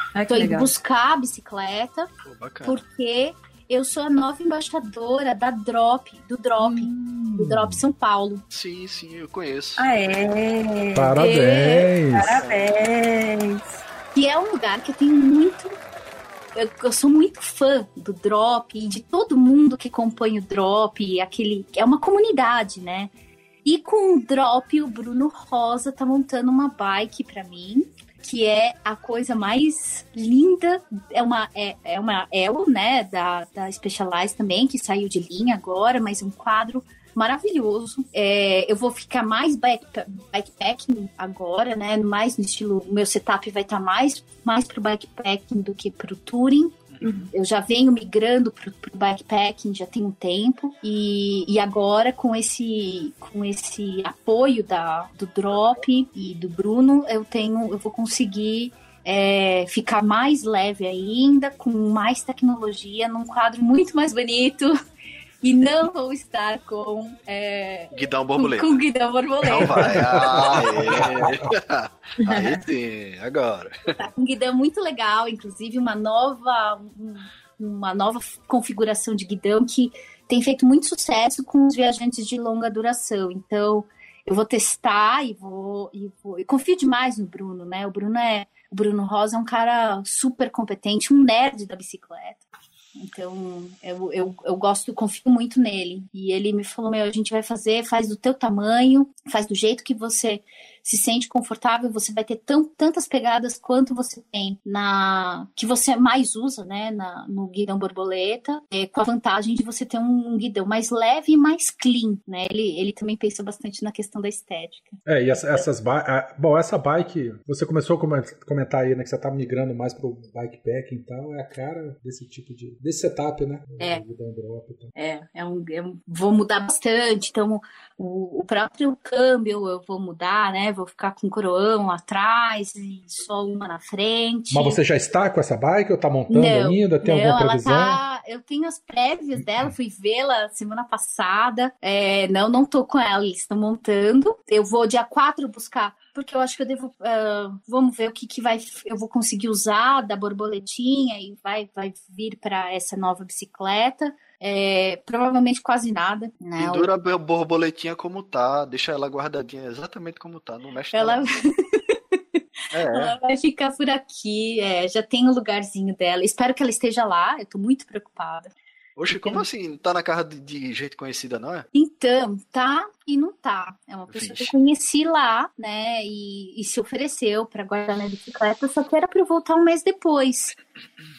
Ai, que Tô indo legal. buscar a bicicleta, Pô, porque eu sou a nova embaixadora da Drop, do Drop, do Drop São Paulo. Sim, sim, eu conheço. Ah, é. Parabéns. Parabéns. E é um lugar que eu tenho muito. Eu, eu sou muito fã do Drop e de todo mundo que acompanha o Drop, aquele. É uma comunidade, né? E com o Drop, o Bruno Rosa tá montando uma bike pra mim, que é a coisa mais linda. É uma, é, é uma El, né? Da, da Specialized também, que saiu de linha agora, mas um quadro maravilhoso. É, eu vou ficar mais back, bikepacking agora, né? Mais no estilo. Meu setup vai estar mais, mais pro bikepacking do que pro touring. Eu já venho migrando pro, pro bikepacking já tem um tempo e, e agora com esse com esse apoio da, do Drop e do Bruno eu tenho eu vou conseguir é, ficar mais leve ainda, com mais tecnologia, num quadro muito mais bonito. E não vou estar com. É, Guidão borboleta. Com guidão borboleta. Não vai. Aí sim, agora. Tá com um guidão muito legal, inclusive uma nova, uma nova configuração de guidão que tem feito muito sucesso com os viajantes de longa duração. Então, eu vou testar e vou, e vou. Eu confio demais no Bruno, né? O Bruno é. O Bruno Rosa é um cara super competente, um nerd da bicicleta. Então, eu, eu, eu gosto, confio muito nele. E ele me falou: Meu, a gente vai fazer, faz do teu tamanho, faz do jeito que você se sente confortável, você vai ter tão, tantas pegadas quanto você tem na que você mais usa, né, na, no guidão borboleta, é, com a vantagem de você ter um, guidão mais leve e mais clean, né? Ele, ele também pensa bastante na questão da estética. É, e essa, essas bom, essa bike, você começou a comentar aí, né, que você tá migrando mais pro bikepacking e tal, é a cara desse tipo de desse setup, né? É. Drop, é, é um, é um, vou mudar bastante, então o, o próprio câmbio eu vou mudar, né? Vou ficar com coroão atrás e só uma na frente. Mas você já está com essa bike ou está montando não, ainda? Tem não, alguma previsão? Tá... Eu tenho as prévias dela, fui vê-la semana passada. É, não, não tô com ela, eles estão montando. Eu vou dia 4 buscar porque eu acho que eu devo. Uh, vamos ver o que, que vai, eu vou conseguir usar da borboletinha e vai, vai vir para essa nova bicicleta. É, provavelmente quase nada. Né? Pendura a borboletinha como tá, deixa ela guardadinha exatamente como tá, não mexe ela... É. Ela vai ficar por aqui, é, já tem o um lugarzinho dela. Espero que ela esteja lá, eu tô muito preocupada. Oxe, como assim? Tá na casa de, de, gente conhecida, não é? Então, tá e não tá. É uma pessoa Vixe. que eu conheci lá, né? E, e se ofereceu para guardar na bicicleta, só que era pra eu voltar um mês depois.